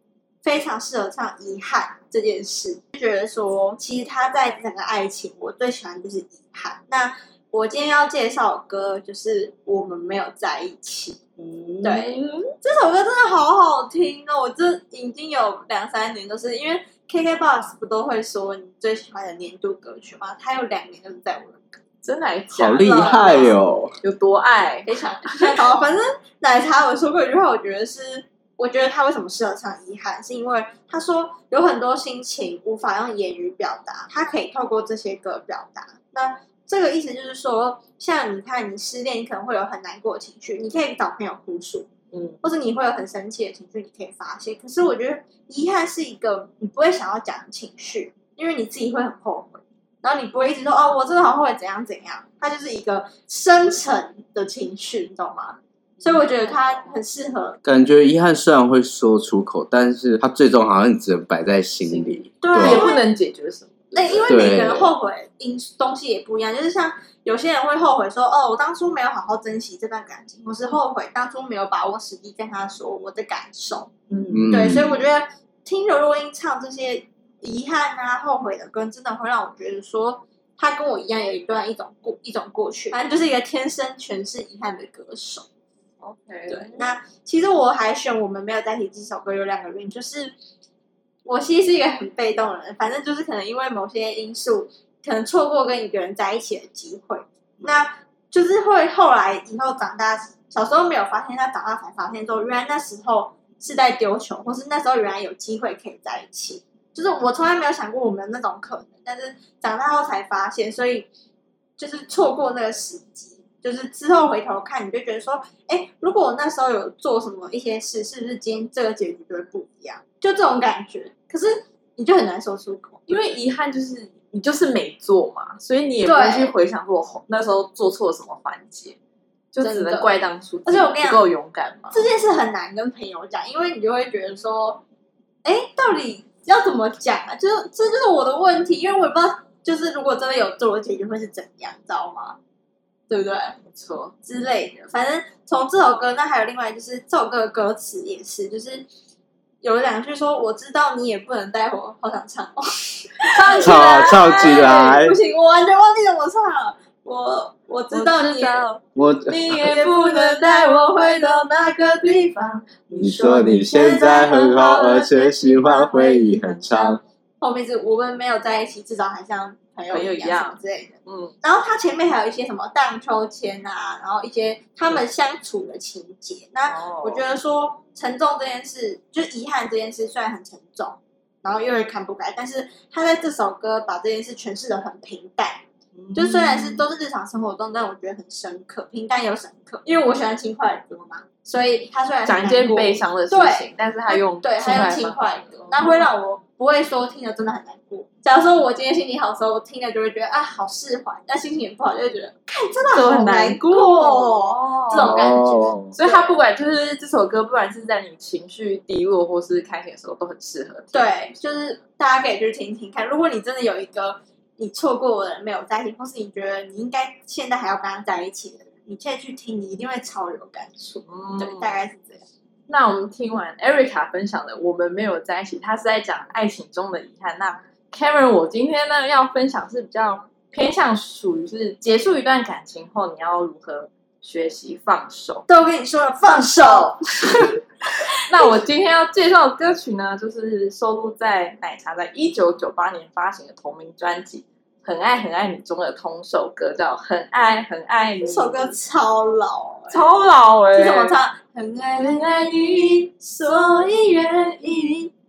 非常适合唱遗憾这件事，就觉得说，其实他在整个爱情，我最喜欢就是遗憾。那我今天要介绍的歌就是《我们没有在一起》。嗯对，这首歌真的好好听哦！我这已经有两三年都是因为 KKBOX 不都会说你最喜欢的年度歌曲吗？它有两年都是在我的歌真来好讲厉害哦，有多爱，非常非常高。反正奶茶有说过一句话，我觉得是，我觉得他为什么适合唱《遗憾》，是因为他说有很多心情无法用言语表达，他可以透过这些歌表达。那这个意思就是说，像你看，你失恋，你可能会有很难过的情绪，你可以找朋友哭诉，嗯，或者你会有很生气的情绪，你可以发泄。可是我觉得遗憾是一个你不会想要讲的情绪，因为你自己会很后悔，然后你不会一直说哦，我真的好后悔怎样怎样。它就是一个深沉的情绪，你懂吗？所以我觉得它很适合。感觉遗憾虽然会说出口，但是它最终好像只能摆在心里。对对啊，啊也不能解决什么，那因为对每个人后悔因东西也不一样，就是像有些人会后悔说哦，我当初没有好好珍惜这段感情，或是后悔当初没有把握实际跟他说我的感受。嗯，嗯，对，所以我觉得听刘若英唱这些遗憾啊、后悔的歌，真的会让我觉得说，她跟我一样有一段一种过一种过去，反正就是一个天生全是遗憾的歌手。 ，OK，对，那其实我还选我们没有在一起这首歌有两个原因，就是我其实是一个很被动的人，反正就是可能因为某些因素，可能错过跟一个人在一起的机会，那就是会后来以后长大，小时候没有发现，他长大才发现说，原来那时候是在丢球，或是那时候原来有机会可以在一起，就是我从来没有想过我们那种可能，但是长大后才发现，所以就是错过那个时机，就是之后回头看，你就觉得说，哎，如果我那时候有做什么一些事，是不是今天这个结局就会不一样？就这种感觉，可是你就很难说出口。因为遗憾就是你就是没做嘛，所以你也不会去回想说我那时候做错什么环节，就只能怪当初自而己且我跟你讲不够勇敢嘛，啊这件事很难跟朋友讲，因为你就会觉得说，哎，到底要怎么讲啊？就是这就是我的问题，因为我也不知道，就是如果真的有做了结局会是怎样，你知道吗？对不对？没错，之类的。反正从这首歌，那还有另外就是这首歌的歌词也是，就是有两句说：“我知道你也不能带我，好想唱哦。”唱起来唱起来不行，我完全忘记怎么唱了。我我知道你，我你也不能带我回到那个地方。你说你现在很好，而且喜欢回忆很长。后面是我们没有在一起，至少还像朋友朋友一一样什么之类的。嗯，然后它前面还有一些什么荡秋千啊，然后一些他们相处的情节。那哦我觉得说沉重这件事，就是遗憾这件事，虽然很沉重，然后又会看不开，但是他在这首歌把这件事诠释的很平淡，就嗯虽然是都是日常生活中，但我觉得很深刻，平淡又深刻。因为我喜欢轻快的歌嘛，所以他虽然很讲一件难过悲伤的事情，但是他用对，他用轻轻快快的，那会让我不会说听了真的很难过。假如说我今天心情好的时候，我听了就会觉得啊好释怀，但心情不好就会觉得看真的就好很难过。过这种感觉哦所以他不管就是这首歌，不管是在你情绪低落或是开心的时候，都很适合。对，就是大家可以去听听看。如果你真的有一个你错过的人没有在一起，或是你觉得你应该现在还要跟他在一起的人，你现在去听，你一定会超有感触。嗯对，大概是这样。那我们听完 Erica 分享的《我们没有在一起》，他是在讲爱情中的遗憾。那 Karen，我今天呢要分享是比较偏向属于是结束一段感情后，你要如何学习放手。都跟你说了，放手。 那我今天要介绍的歌曲呢，就是收录在奶茶在一九九八年发行的同名专辑《很爱很爱你》中的同首歌，叫《很爱很爱你》。这首歌超老、欸，超老哎、你怎么唱？很爱很爱你，所以愿意